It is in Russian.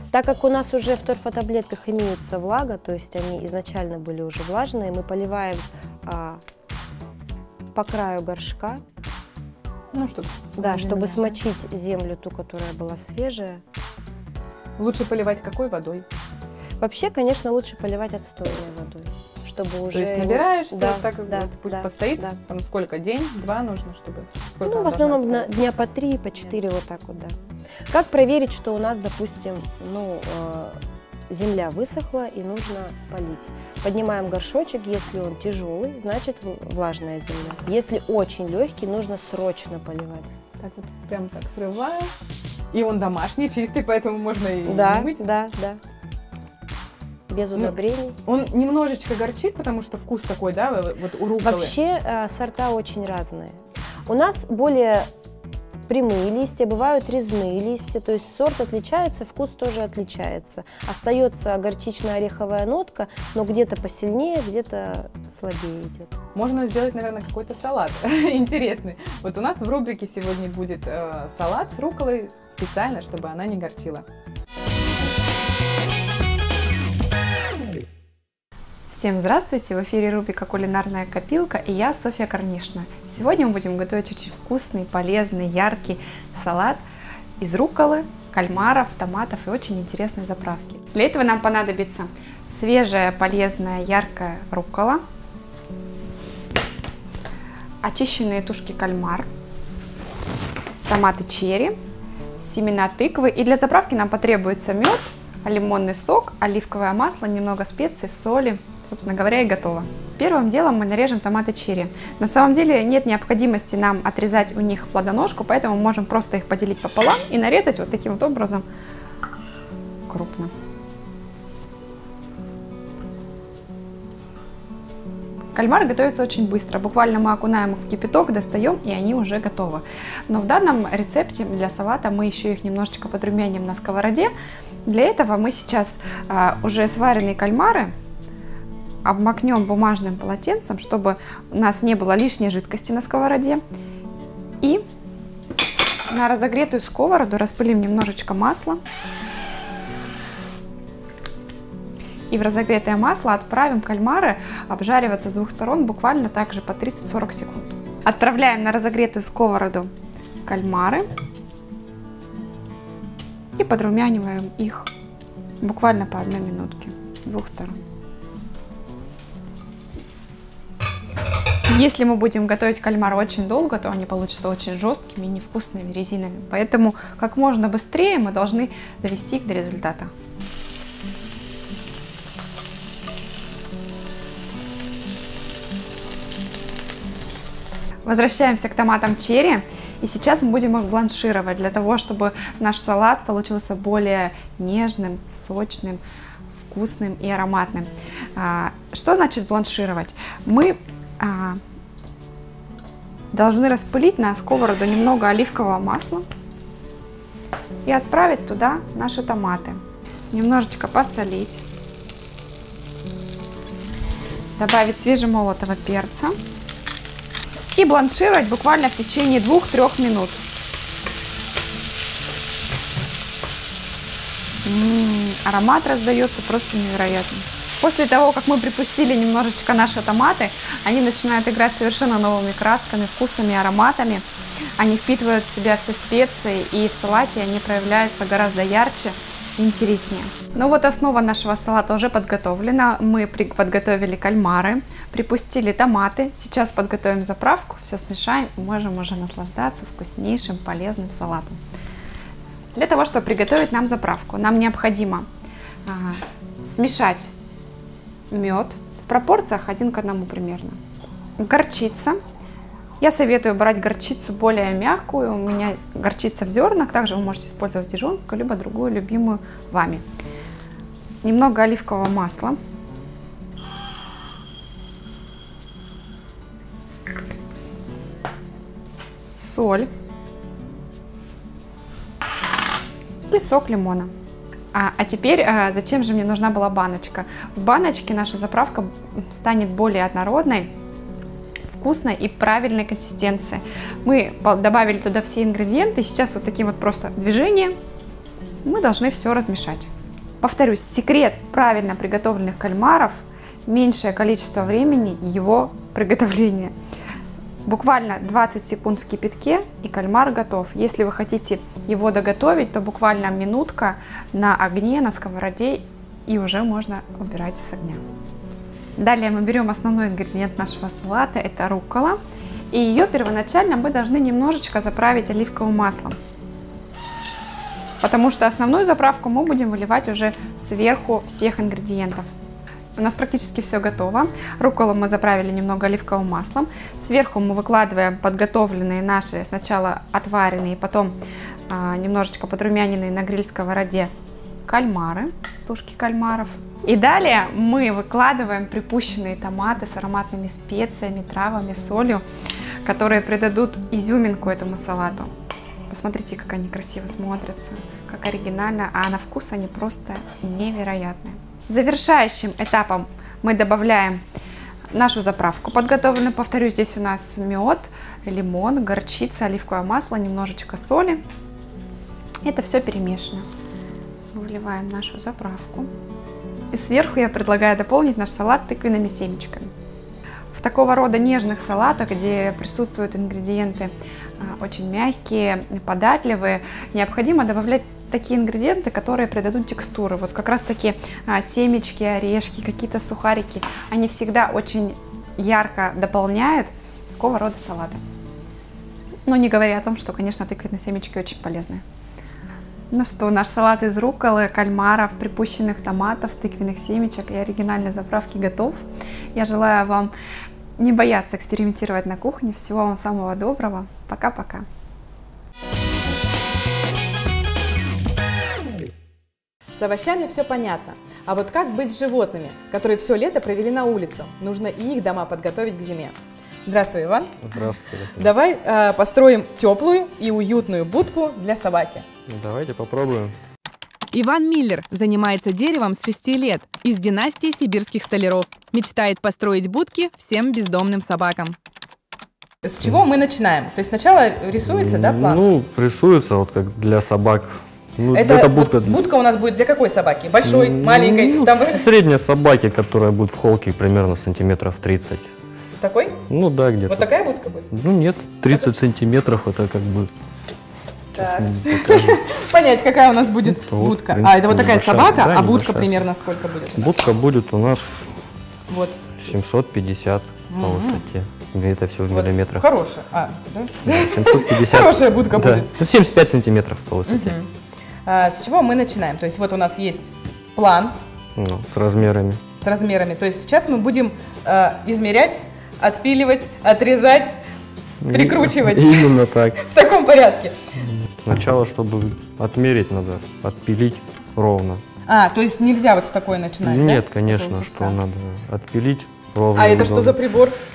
Так как у нас уже в торфотаблетках имеется влага, то есть они изначально были уже влажные, мы поливаем а, по краю горшка, Ну, чтобы да, чтобы смочить землю, ту, которая была свежая. Лучше поливать какой водой? Вообще, конечно, лучше поливать отстойной водой, чтобы уже... То есть набираешь, да, так как да, пусть да, постоит, да. там сколько, день, два нужно, чтобы... Сколько Ну, в основном на- дня по три, по четыре, вот так вот, да. Как проверить, что у нас, допустим, ну, э, земля высохла и нужно полить? Поднимаем горшочек, если он тяжелый, значит влажная земля. Если очень легкий, нужно срочно поливать. Так вот, прям так срываю. И он домашний, чистый, поэтому можно и Да, мыть. да, да. Без Ну, удобрений. Он немножечко горчит, потому что вкус такой, да, вот вот у руколы. Вообще э, сорта очень разные. У нас более прямые листья, бывают резные листья, то есть сорт отличается, вкус тоже отличается. Остается горчично-ореховая нотка, но где-то посильнее, где-то слабее идет. Можно сделать, наверное, какой-то салат интересный. Вот у нас в рубрике сегодня будет э, салат с руколой специально, чтобы она не горчила. Всем здравствуйте! В эфире рубрика «Кулинарная копилка» и я, Софья Корнишна. Сегодня мы будем готовить очень вкусный, полезный, яркий салат из руколы, кальмаров, томатов и очень интересной заправки. Для этого нам понадобится свежая, полезная, яркая рукола, очищенные тушки кальмар, томаты черри, семена тыквы. И для заправки нам потребуется мед, лимонный сок, оливковое масло, немного специй, соли. Собственно говоря, и готово. Первым делом мы нарежем томаты черри. На самом деле нет необходимости нам отрезать у них плодоножку, поэтому можем просто их поделить пополам и нарезать вот таким вот образом крупно. Кальмары готовятся очень быстро. Буквально мы окунаем их в кипяток, достаем, и они уже готовы. Но в данном рецепте для салата мы еще их немножечко подрумяним на сковороде. Для этого мы сейчас а, уже сваренные кальмары обмакнем бумажным полотенцем, чтобы у нас не было лишней жидкости на сковороде. И на разогретую сковороду распылим немножечко масла. И в разогретое масло отправим кальмары обжариваться с двух сторон буквально также по 30-40 секунд. Отправляем на разогретую сковороду кальмары и подрумяниваем их буквально по одной минутке с двух сторон. Если мы будем готовить кальмар очень долго, то они получатся очень жесткими и невкусными резинами. Поэтому как можно быстрее мы должны довести их до результата. Возвращаемся к томатам черри. И сейчас мы будем их бланшировать для того, чтобы наш салат получился более нежным, сочным, вкусным и ароматным. А, что значит бланшировать? Мы а, должны распылить на сковороду немного оливкового масла и отправить туда наши томаты. Немножечко посолить. Добавить свежемолотого перца и бланшировать буквально в течение 2-3 минут. М-м, аромат раздается просто невероятный. После того, как мы припустили немножечко наши томаты, они начинают играть совершенно новыми красками, вкусами, ароматами. Они впитывают в себя все специи, и в салате они проявляются гораздо ярче интереснее. Ну вот основа нашего салата уже подготовлена. Мы подготовили кальмары, припустили томаты. Сейчас подготовим заправку, все смешаем и можем уже наслаждаться вкуснейшим полезным салатом. Для того, чтобы приготовить нам заправку, нам необходимо а, смешать мед в пропорциях один к одному примерно. Горчица я советую брать горчицу более мягкую. У меня горчица в зернах. Также вы можете использовать дижонку, либо другую любимую вами. Немного оливкового масла. Соль. И сок лимона. А, а теперь, а, зачем же мне нужна была баночка? В баночке наша заправка станет более однородной вкусной и правильной консистенции. Мы добавили туда все ингредиенты, сейчас вот таким вот просто движением мы должны все размешать. Повторюсь, секрет правильно приготовленных кальмаров – меньшее количество времени его приготовления. Буквально 20 секунд в кипятке и кальмар готов. Если вы хотите его доготовить, то буквально минутка на огне, на сковороде и уже можно убирать с огня. Далее мы берем основной ингредиент нашего салата, это руккола. И ее первоначально мы должны немножечко заправить оливковым маслом. Потому что основную заправку мы будем выливать уже сверху всех ингредиентов. У нас практически все готово. Рукколу мы заправили немного оливковым маслом. Сверху мы выкладываем подготовленные наши, сначала отваренные, потом а, немножечко подрумяненные на гриль-сковороде кальмары, тушки кальмаров. И далее мы выкладываем припущенные томаты с ароматными специями, травами, солью, которые придадут изюминку этому салату. Посмотрите, как они красиво смотрятся, как оригинально, а на вкус они просто невероятные. Завершающим этапом мы добавляем нашу заправку подготовленную. Повторюсь, здесь у нас мед, лимон, горчица, оливковое масло, немножечко соли. Это все перемешано. Выливаем нашу заправку. И сверху я предлагаю дополнить наш салат тыквенными семечками. В такого рода нежных салатах, где присутствуют ингредиенты а, очень мягкие, податливые, необходимо добавлять такие ингредиенты, которые придадут текстуры. Вот как раз таки а, семечки, орешки, какие-то сухарики, они всегда очень ярко дополняют такого рода салаты. Но не говоря о том, что, конечно, тыквенные семечки очень полезные. Ну что, наш салат из рукколы, кальмаров, припущенных томатов, тыквенных семечек и оригинальной заправки готов. Я желаю вам не бояться экспериментировать на кухне. Всего вам самого доброго. Пока-пока. С овощами все понятно. А вот как быть с животными, которые все лето провели на улицу? Нужно и их дома подготовить к зиме. Здравствуй, Иван. Здравствуйте. Давай э, построим теплую и уютную будку для собаки. Давайте попробуем. Иван Миллер занимается деревом с 6 лет, из династии сибирских столяров. Мечтает построить будки всем бездомным собакам. С чего мы начинаем? То есть сначала рисуется, да, план? Ну, рисуется вот как для собак. Ну, это это вот будка. будка у нас будет для какой собаки? Большой, Ну, маленькой? ну, Там средняя собаки, которая будет в холке примерно сантиметров 30. такой? Ну да, где-то. Вот такая будка будет? Ну нет, 30 сантиметров это как бы... Так. Понять, какая у нас будет Ну, будка. в принципе, а, это вот такая собака, да, а будка примерно сколько будет? Будка будет у нас Вот. 750 по высоте. Это все в вот. миллиметрах. Хорошая. А, да? Да, 750. Хорошая будка Да. будет. Ну, 75 сантиметров по высоте. Мгм. А, с чего мы начинаем? То есть вот у нас есть план Ну, с размерами. с размерами. То есть сейчас мы будем э, измерять, отпиливать, отрезать, прикручивать Именно так. в таком порядке. Сначала, чтобы отмерить, надо отпилить ровно. А, то есть нельзя вот с такой начинать, да? Нет, С конечно, что надо отпилить ровно. А это что за прибор?